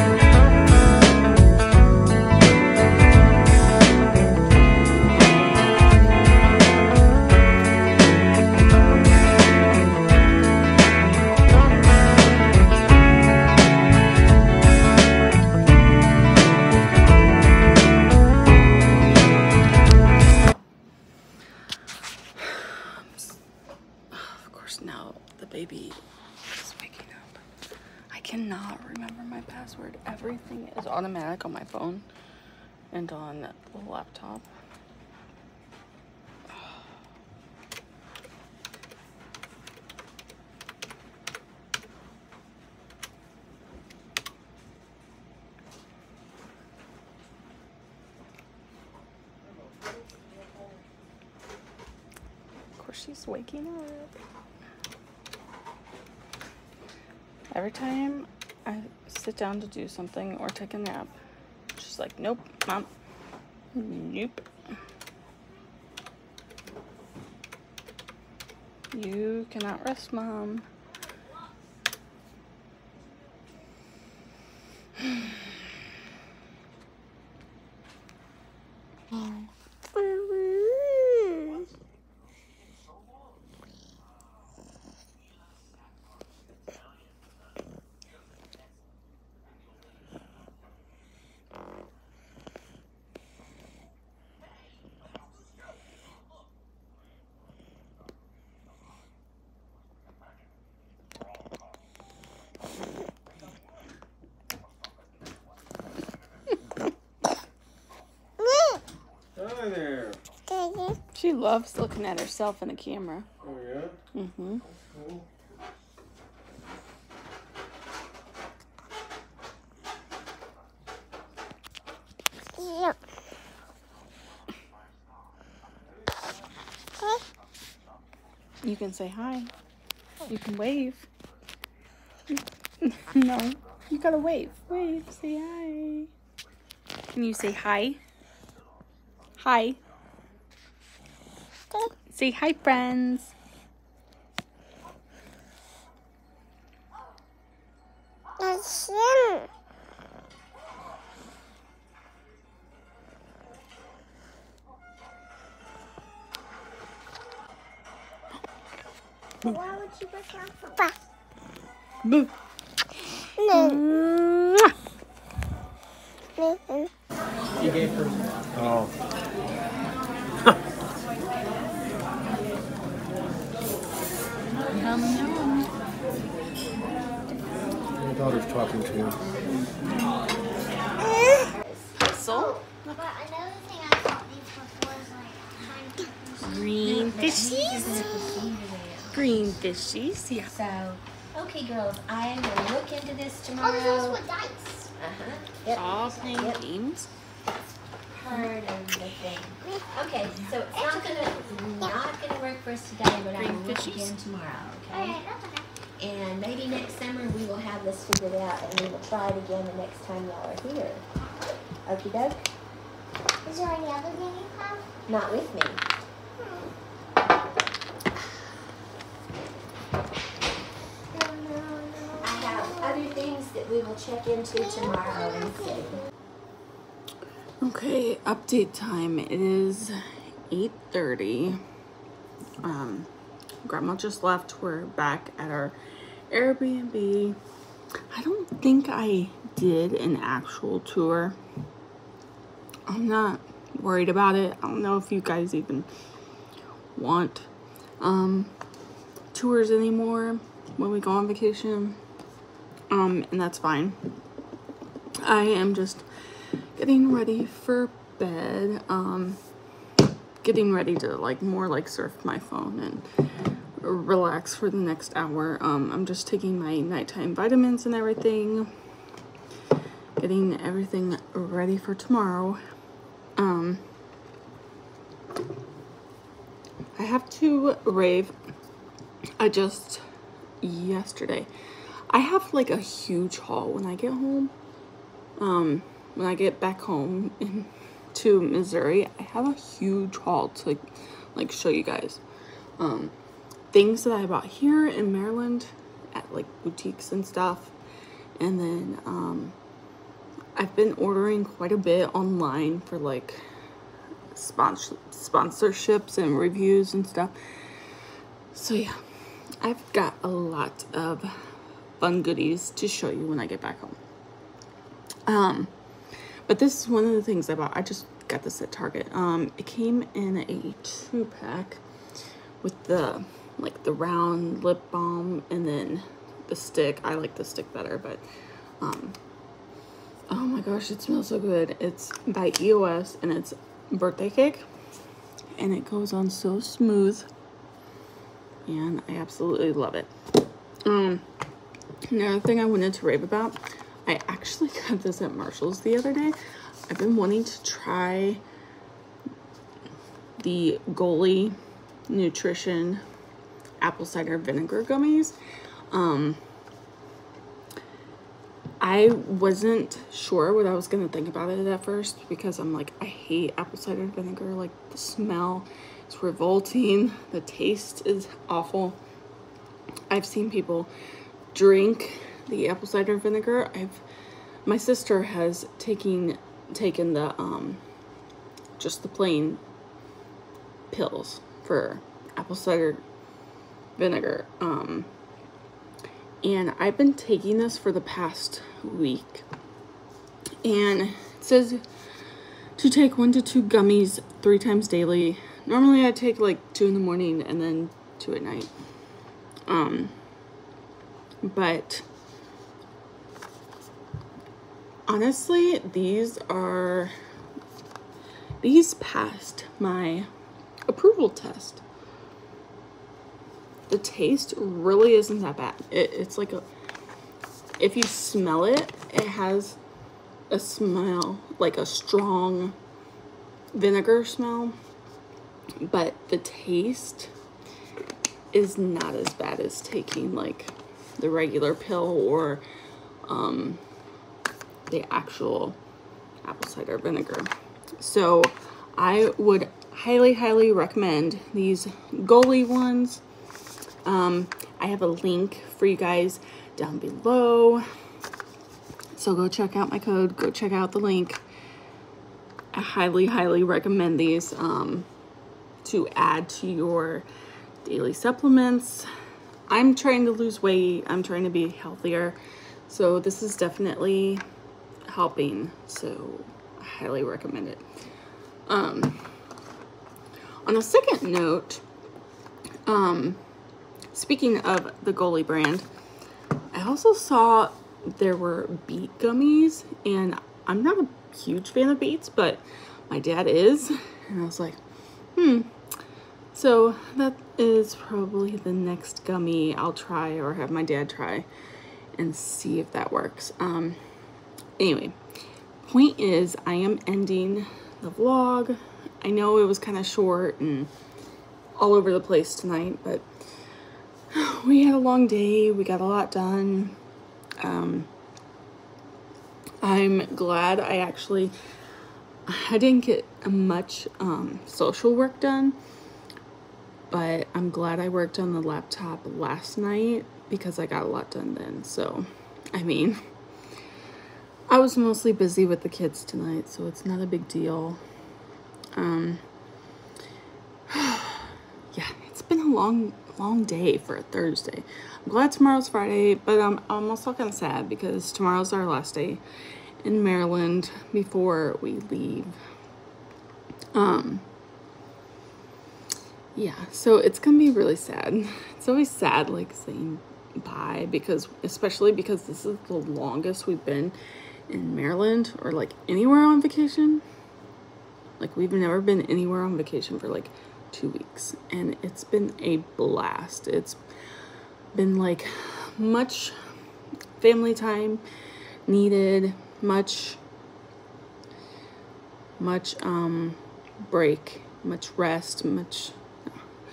And on the laptop. Of course, she's waking up. Every time I sit down to do something or take a nap, she's like, nope, mom. Nope. You cannot rest, mom. Hi there. She loves looking at herself in the camera. Oh yeah. Mm-hmm. Cool. You can say hi. You can wave. no, you gotta wave. Wave, say hi. Can you say hi? Hi. Say hi, friends. Why would you break down from? Boo. Mwah. You gave her. Oh. Yum, yum. My daughter's talking to you. Whistle. But another thing I thought these before is like Green fishies. Green fishies. Yeah. So, okay, girls, I will look into this tomorrow. Oh, there's also tomorrow. dice. Uh-huh. Yep. All playing Yep. games. Part of the thing. Okay, so it's not gonna not gonna work for us today, but I will Green look again tomorrow. Okay. Alright, that's okay. And maybe next summer we will have this figured out, and we will try it again the next time y'all are here. Okie doke. Is there any other game you have? Not with me. No, no, no. I have other things that we will check into tomorrow and see. Okay, update time. It is 8.30. Um, Grandma just left. We're back at our Airbnb. I don't think I did an actual tour. I'm not worried about it. I don't know if you guys even want um, tours anymore when we go on vacation. Um, and that's fine. I am just getting ready for bed. Um, getting ready to like more like surf my phone and relax for the next hour. Um, I'm just taking my nighttime vitamins and everything. Getting everything ready for tomorrow. Um, I have to rave. I just yesterday. I have like a huge haul when I get home. Um, when I get back home in, to Missouri, I have a huge haul to like show you guys. Um, things that I bought here in Maryland at like boutiques and stuff, and then um, I've been ordering quite a bit online for like sponsor sponsorships and reviews and stuff. So yeah, I've got a lot of fun goodies to show you when I get back home. Um, but this is one of the things I bought. I just got this at Target. Um, it came in a two pack with the like the round lip balm and then the stick. I like the stick better, but um, oh my gosh, it smells so good. It's by EOS and it's birthday cake, and it goes on so smooth, and I absolutely love it. Um, another thing I wanted to rave about, I actually got this at Marshall's the other day. I've been wanting to try the Goli Nutrition apple cider vinegar gummies. Um, I wasn't sure what I was going to think about it at first because I'm like, I hate apple cider vinegar. Like, the smell is revolting, the taste is awful. I've seen people drink the apple cider vinegar. I've my sister has taken taken the um just the plain pills for apple cider vinegar. Um, and I've been taking this for the past week. And it says to take one to two gummies three times daily. Normally I take like two in the morning and then two at night. Um, but honestly, these are, these passed my approval test the taste really isn't that bad. It, it's like a, if you smell it, it has a smell, like a strong vinegar smell, but the taste is not as bad as taking like the regular pill or um, the actual apple cider vinegar. So I would highly, highly recommend these Goli ones. Um, I have a link for you guys down below. So go check out my code, go check out the link. I highly, highly recommend these um, to add to your daily supplements. I'm trying to lose weight, I'm trying to be healthier. So this is definitely helping. So I highly recommend it. Um, on a second note, um, Speaking of the Goli brand, I also saw there were beet gummies, and I'm not a huge fan of beets, but my dad is, and I was like, hmm. So that is probably the next gummy I'll try or have my dad try and see if that works. Um, anyway, point is I am ending the vlog. I know it was kind of short and all over the place tonight, but we had a long day. We got a lot done. Um, I'm glad I actually, I didn't get much um, social work done, but I'm glad I worked on the laptop last night because I got a lot done then. So, I mean, I was mostly busy with the kids tonight, so it's not a big deal. Um, yeah, it's been a long long day for a Thursday. I'm glad tomorrow's Friday, but I'm, I'm also kind of sad because tomorrow's our last day in Maryland before we leave. Um, yeah, so it's gonna be really sad. It's always sad, like saying bye because, especially because this is the longest we've been in Maryland or like anywhere on vacation. Like we've never been anywhere on vacation for like two weeks and it's been a blast. It's been like much family time needed, much, much um, break, much rest, much,